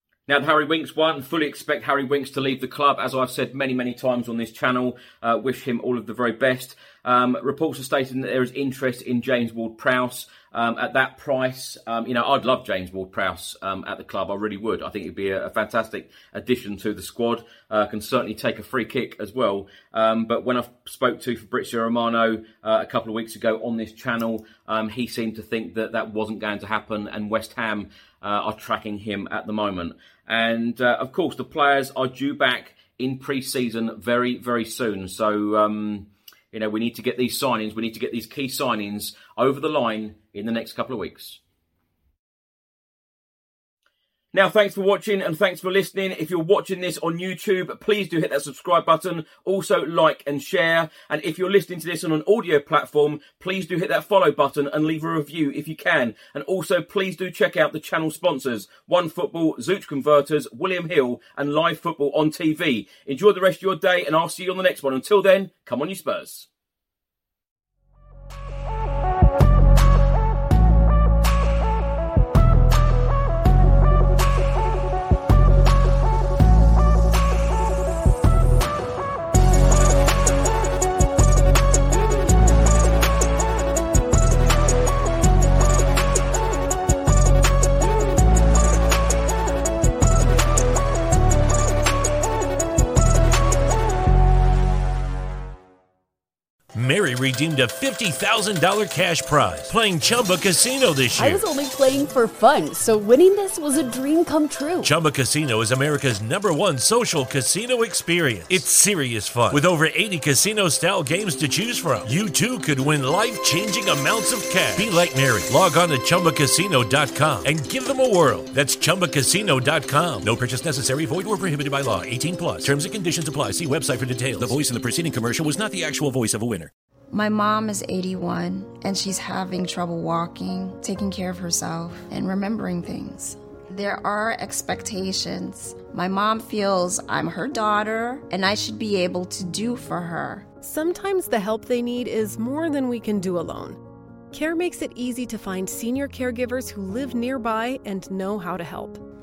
Now, Harry Winks one, fully expect Harry Winks to leave the club. As I've said many, many times on this channel, uh, wish him all of the very best. Um, reports are stating that there is interest in James Ward-Prowse um, at that price. Um, you know, I'd love James Ward-Prowse um, at the club. I really would. I think it'd be a, a fantastic addition to the squad. Uh, can certainly take a free kick as well. Um, but when I spoke to Fabrizio Romano uh, a couple of weeks ago on this channel, um, he seemed to think that that wasn't going to happen, and West Ham are tracking him at the moment. And uh, of course, the players are due back in pre-season very, very soon. So um, you know, we need to get these signings, we need to get these key signings over the line in the next couple of weeks. Now, thanks for watching and thanks for listening. If you're watching this on YouTube, please do hit that subscribe button. Also, like and share. And if you're listening to this on an audio platform, please do hit that follow button and leave a review if you can. And also, please do check out the channel sponsors One Football, Zooch Converters, William Hill, and Live Football on TV. Enjoy the rest of your day, and I'll see you on the next one. Until then, come on, you Spurs. Redeemed a $50,000 cash prize playing Chumba Casino this year. I was only playing for fun, so winning this was a dream come true. Chumba Casino is America's number one social casino experience. It's serious fun. With over 80 casino style games to choose from, you too could win life changing amounts of cash. Be like Mary. Log on to chumbacasino.com and give them a whirl. That's chumbacasino.com. No purchase necessary, void, or prohibited by law. 18 plus. Terms and conditions apply. See website for details. The voice in the preceding commercial was not the actual voice of a winner. My mom is 81 and she's having trouble walking, taking care of herself, and remembering things. There are expectations. My mom feels I'm her daughter and I should be able to do for her. Sometimes the help they need is more than we can do alone. Care makes it easy to find senior caregivers who live nearby and know how to help.